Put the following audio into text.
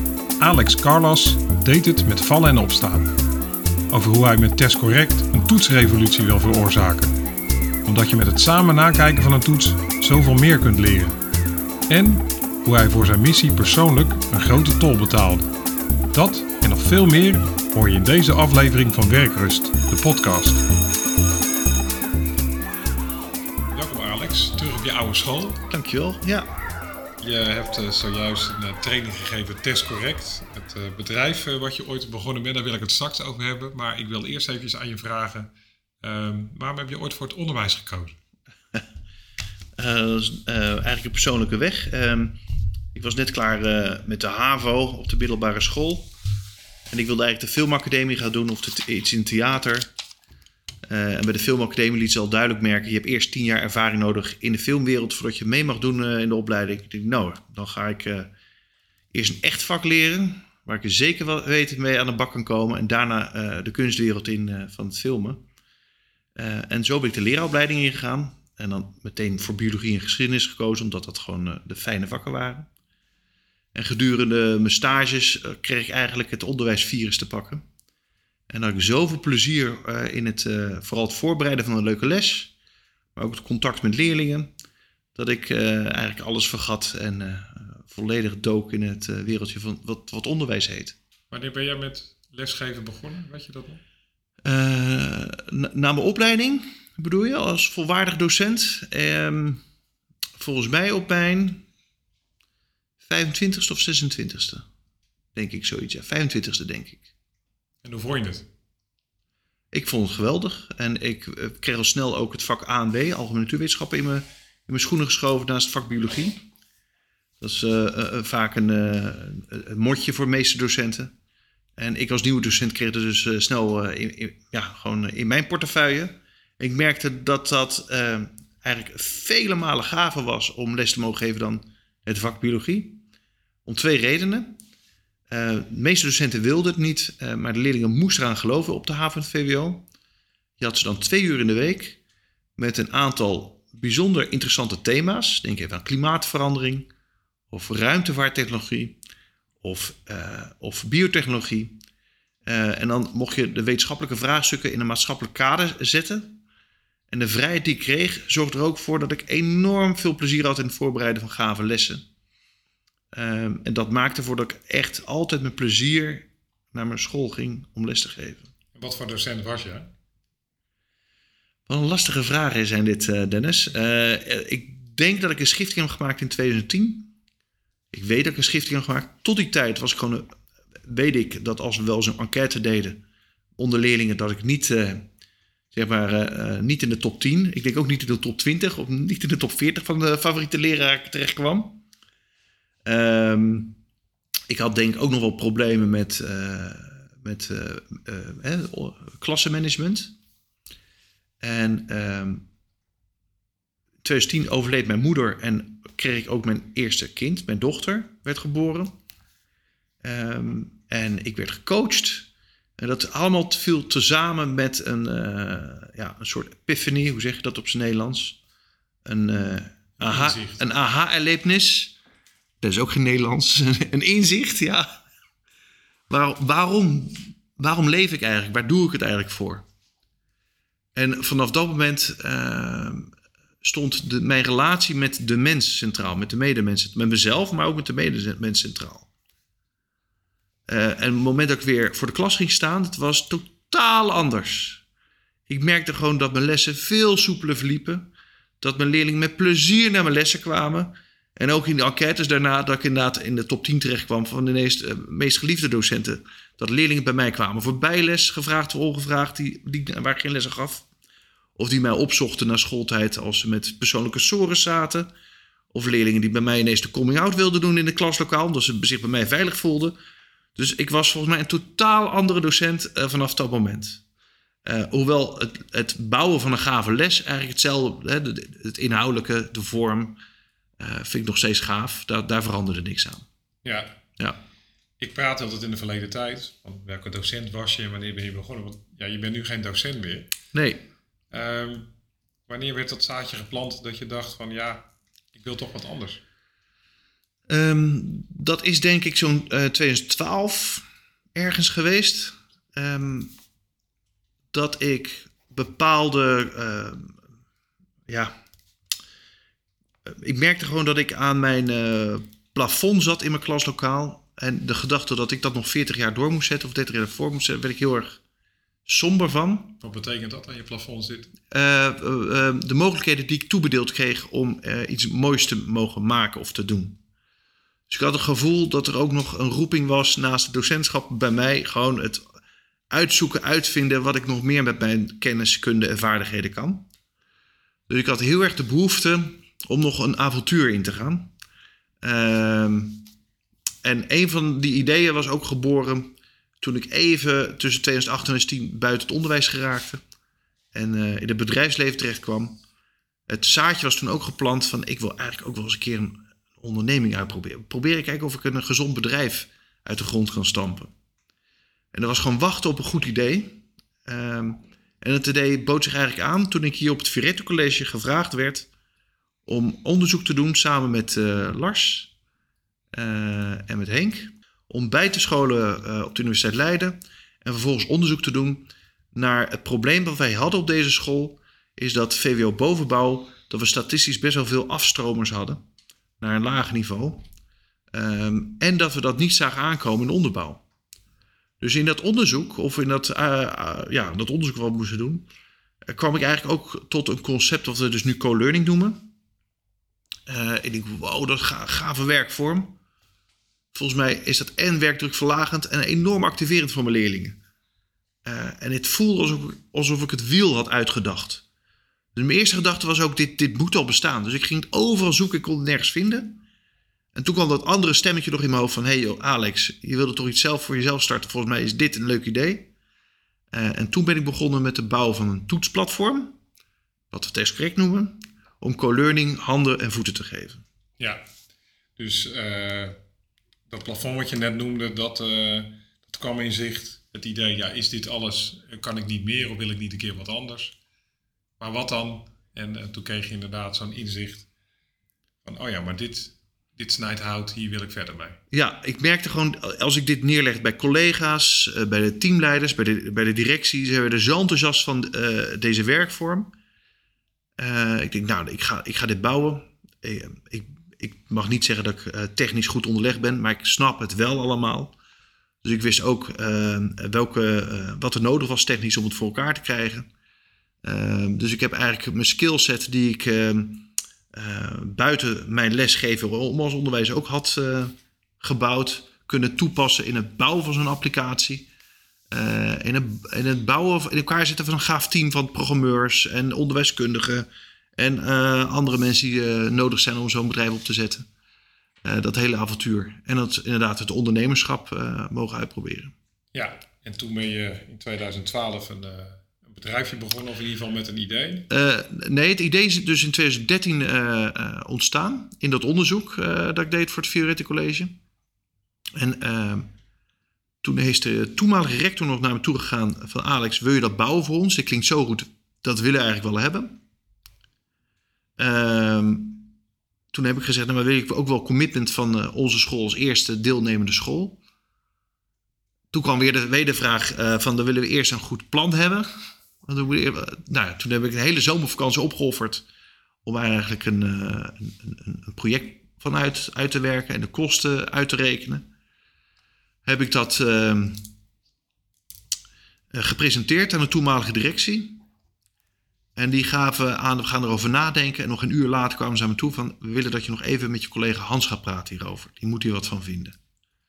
Alex Carlas deed het met vallen en opstaan. Over hoe hij met Test Correct een toetsrevolutie wil veroorzaken. Omdat je met het samen nakijken van een toets zoveel meer kunt leren. En hoe hij voor zijn missie persoonlijk een grote tol betaalde. Dat en nog veel meer hoor je in deze aflevering van Werkrust, de podcast. Welkom Alex, terug op je oude school. Dankjewel. Ja. Je hebt uh, zojuist een uh, training gegeven, Test Correct. Het uh, bedrijf wat je ooit begonnen bent, daar wil ik het straks over hebben. Maar ik wil eerst even aan je vragen, ehm, waarom heb je ooit voor het onderwijs gekozen? dat is eigenlijk een persoonlijke weg. Ehm, ik was net klaar met de HAVO op de middelbare school. En ik wilde eigenlijk de filmacademie gaan doen of iets in theater. Uh, en bij de filmacademie liet ze al duidelijk merken... je hebt eerst tien jaar ervaring nodig in de filmwereld... voordat je mee mag doen uh, in de opleiding. Ik dacht, nou, dan ga ik uh, eerst een echt vak leren... waar ik zeker wel weten mee aan de bak kan komen... en daarna de kunstwereld in van het filmen. en zo ben ik de leraaropleiding ingegaan... en dan meteen voor biologie en geschiedenis gekozen... omdat dat gewoon de fijne vakken waren... En gedurende mijn stages kreeg ik eigenlijk het onderwijsvirus te pakken. En had ik zoveel plezier uh, in het, uh, vooral het voorbereiden van een leuke les, maar ook het contact met leerlingen, dat ik eigenlijk alles vergat en volledig dook in het wereldje van wat, wat onderwijs heet. Wanneer ben jij met lesgeven begonnen? Weet je dat nog? Na, na, mijn opleiding, bedoel je, als volwaardig docent? Ehm, volgens mij op mijn 25ste of 26ste. Denk ik zoiets, ja. 25ste denk ik. En hoe vond je het? Ik vond het geweldig. En ik kreeg al snel ook het vak ANW, Algemene Natuurwetenschappen, in mijn, in mijn schoenen geschoven naast het vak Biologie. Dat is uh, uh, vaak een, uh, motje voor de meeste docenten. En ik als nieuwe docent kreeg het dus snel in, in, ja, gewoon in mijn portefeuille. Ik merkte dat dat eigenlijk vele malen gaver was om les te mogen geven dan het vak Biologie. Om twee redenen. Uh, de meeste docenten wilden het niet, uh, maar de leerlingen moesten eraan geloven op de haven het VWO. Je had ze dan twee uur in de week met een aantal bijzonder interessante thema's. Denk even aan klimaatverandering, of ruimtevaarttechnologie, of, uh, of biotechnologie. en dan mocht je de wetenschappelijke vraagstukken in een maatschappelijk kader zetten. En de vrijheid die ik kreeg zorgde er ook voor dat ik enorm veel plezier had in het voorbereiden van gave lessen. Um, en dat maakte ervoor dat ik echt altijd met plezier naar mijn school ging om les te geven. Wat voor docent was je? Wat een lastige vragen zijn dit, uh, Dennis. Uh, ik denk dat ik een schifting heb gemaakt in 2010. Ik weet dat ik een schifting heb gemaakt. Tot die tijd was ik gewoon, weet ik dat als we wel zo'n enquête deden onder leerlingen, dat ik niet, uh, zeg maar, niet in de top 10, ik denk ook niet in de top 20 of niet in de top 40 van de favoriete leraar terecht kwam. Um, ik had denk ik ook nog wel problemen met, uh, met uh, uh, klassenmanagement. En um, 2010 overleed mijn moeder en kreeg ik ook mijn eerste kind. Mijn dochter werd geboren. Um, en ik werd gecoacht. En dat allemaal viel tezamen met een, ja, een soort epiphany, hoe zeg je dat op zijn Nederlands? Een, aha, een aha-erlevenis. Dat is ook geen Nederlands. een inzicht, ja. Waar, waarom, waarom leef ik eigenlijk? Waar doe ik het eigenlijk voor? En vanaf dat moment uh, stond de, mijn relatie met de mens centraal, met de medemens, met mezelf, maar ook met de medemens centraal. Uh, en het moment dat ik weer voor de klas ging staan, het was totaal anders. Ik merkte gewoon dat mijn lessen veel soepeler verliepen. Dat mijn leerlingen met plezier naar mijn lessen kwamen. En ook in de enquêtes daarna dat ik inderdaad in de top 10 terecht kwam van de meest, uh, meest geliefde docenten. Dat leerlingen bij mij kwamen voor bijles, gevraagd of ongevraagd, die, die, waar ik geen lessen gaf. Of die mij opzochten na schooltijd als ze met persoonlijke sores zaten. Of leerlingen die bij mij ineens de coming-out wilden doen in de klaslokaal, omdat ze zich bij mij veilig voelden. Dus ik was volgens mij een totaal andere docent uh, vanaf dat moment. Uh, hoewel het, het, bouwen van een gave les eigenlijk hetzelfde, hè, het inhoudelijke, de vorm, uh, vind ik nog steeds gaaf. Daar, daar veranderde niks aan. Ja. ja. Ik praat altijd in de verleden tijd. Van welke docent was je en wanneer ben je begonnen? Want ja, je bent nu geen docent meer. Nee. Um, wanneer werd dat zaadje geplant dat je dacht van ja, ik wil toch wat anders? Ehm, dat is denk ik zo'n 2012 ergens geweest. Ehm, dat ik bepaalde. ehm, ja. Ik merkte gewoon dat ik aan mijn eh, plafond zat in mijn klaslokaal. En de gedachte dat ik dat nog 40 jaar door moest zetten of 30 jaar voor moest zetten, werd ik heel erg somber van. Wat betekent dat aan je plafond zit? Eh, eh, eh, de mogelijkheden die ik toebedeeld kreeg om eh, iets moois te mogen maken of te doen. Dus ik had het gevoel dat er ook nog een roeping was naast het docentschap bij mij. Gewoon het uitzoeken, uitvinden wat ik nog meer met mijn kennis, kunde en vaardigheden kan. Dus ik had heel erg de behoefte om nog een avontuur in te gaan. Ehm, en een van die ideeën was ook geboren toen ik even tussen 2008 en 2010 buiten het onderwijs geraakte. En eh, in het bedrijfsleven terecht kwam. Het zaadje was toen ook geplant van ik wil eigenlijk ook wel eens een keer een onderneming uitproberen. Proberen kijken of ik een gezond bedrijf uit de grond kan stampen. En dat was gewoon wachten op een goed idee. Ehm, en het idee bood zich eigenlijk aan toen ik hier op het Viretto College gevraagd werd om onderzoek te doen samen met eh, Lars eh, en met Henk. Om bij te scholen eh, op de Universiteit Leiden en vervolgens onderzoek te doen naar het probleem dat wij hadden op deze school. Is dat VWO bovenbouw, dat we statistisch best wel veel afstromers hadden naar een laag niveau. Ehm, en dat we dat niet zagen aankomen in de onderbouw. Dus in dat onderzoek, of in dat, ja, dat onderzoek wat we moesten doen, kwam ik eigenlijk ook tot een concept wat we dus nu co-learning noemen. Eh, ik denk, wow, dat is ga, gave werkvorm. Volgens mij is dat en werkdrukverlagend en enorm activerend voor mijn leerlingen. Eh, en het voelde alsof, alsof ik het wiel had uitgedacht. Dus mijn eerste gedachte was ook, dit, dit moet al bestaan. Dus ik ging het overal zoeken, ik kon het nergens vinden. En toen kwam dat andere stemmetje nog in mijn hoofd van... hé hey joh, Alex, je wilde toch iets zelf voor jezelf starten? Volgens mij is dit een leuk idee. Eh, en toen ben ik begonnen met de bouw van een toetsplatform... wat we tekstcorrect noemen... om co-learning handen en voeten te geven. Ja, dus eh, dat plafond wat je net noemde, dat, eh, dat kwam in zicht. Het idee, ja, is dit alles? Kan ik niet meer of wil ik niet een keer wat anders? Maar wat dan? En eh, toen kreeg je inderdaad zo'n inzicht van, oh ja, maar dit, dit snijdt hout, hier wil ik verder mee. Ja, ik merkte gewoon, als ik dit neerleg bij collega's, bij de teamleiders, bij de, bij de directie, ze werden zo enthousiast van deze werkvorm. Eh, ik denk, nou, ik ga, ik ga dit bouwen. Eh, ik, ik mag niet zeggen dat ik eh, technisch goed onderlegd ben, maar ik snap het wel allemaal. Dus ik wist ook welke, wat er nodig was technisch om het voor elkaar te krijgen. Dus ik heb eigenlijk mijn skillset die ik buiten mijn lesgeven om als onderwijzer ook had gebouwd, kunnen toepassen in het bouwen van zo'n applicatie. Eh, in, het, in het bouwen, in elkaar zetten van een gaaf team van programmeurs en onderwijskundigen en eh, andere mensen die eh, nodig zijn om zo'n bedrijf op te zetten. Dat hele avontuur. En dat inderdaad het ondernemerschap mogen uitproberen. Ja, en toen ben je in 2012 een, een bedrijfje begonnen, of in ieder geval met een idee. Nee, het idee is dus in 2013 eh, eh, ontstaan in dat onderzoek dat ik deed voor het Fioretti College. En toen is de toenmalige rector nog naar me toe gegaan van Alex, wil je dat bouwen voor ons? Dit klinkt zo goed, dat willen we eigenlijk wel hebben. Ehm, toen heb ik gezegd, nou, maar wil ik ook wel commitment van eh, onze school als eerste deelnemende school. Toen kwam weer de wedervraag eh, van, dan willen we eerst een goed plan hebben. Je- nou, toen heb ik een hele zomervakantie opgeofferd om eigenlijk een, eh, een, een, een project vanuit uit te werken en de kosten uit te rekenen. Heb ik dat ehm, eh, gepresenteerd aan de toenmalige directie. En die gaven aan, we gaan erover nadenken. En nog een uur later kwamen ze aan me toe van... we willen dat je nog even met je collega Hans gaat praten hierover. Die moet hier wat van vinden.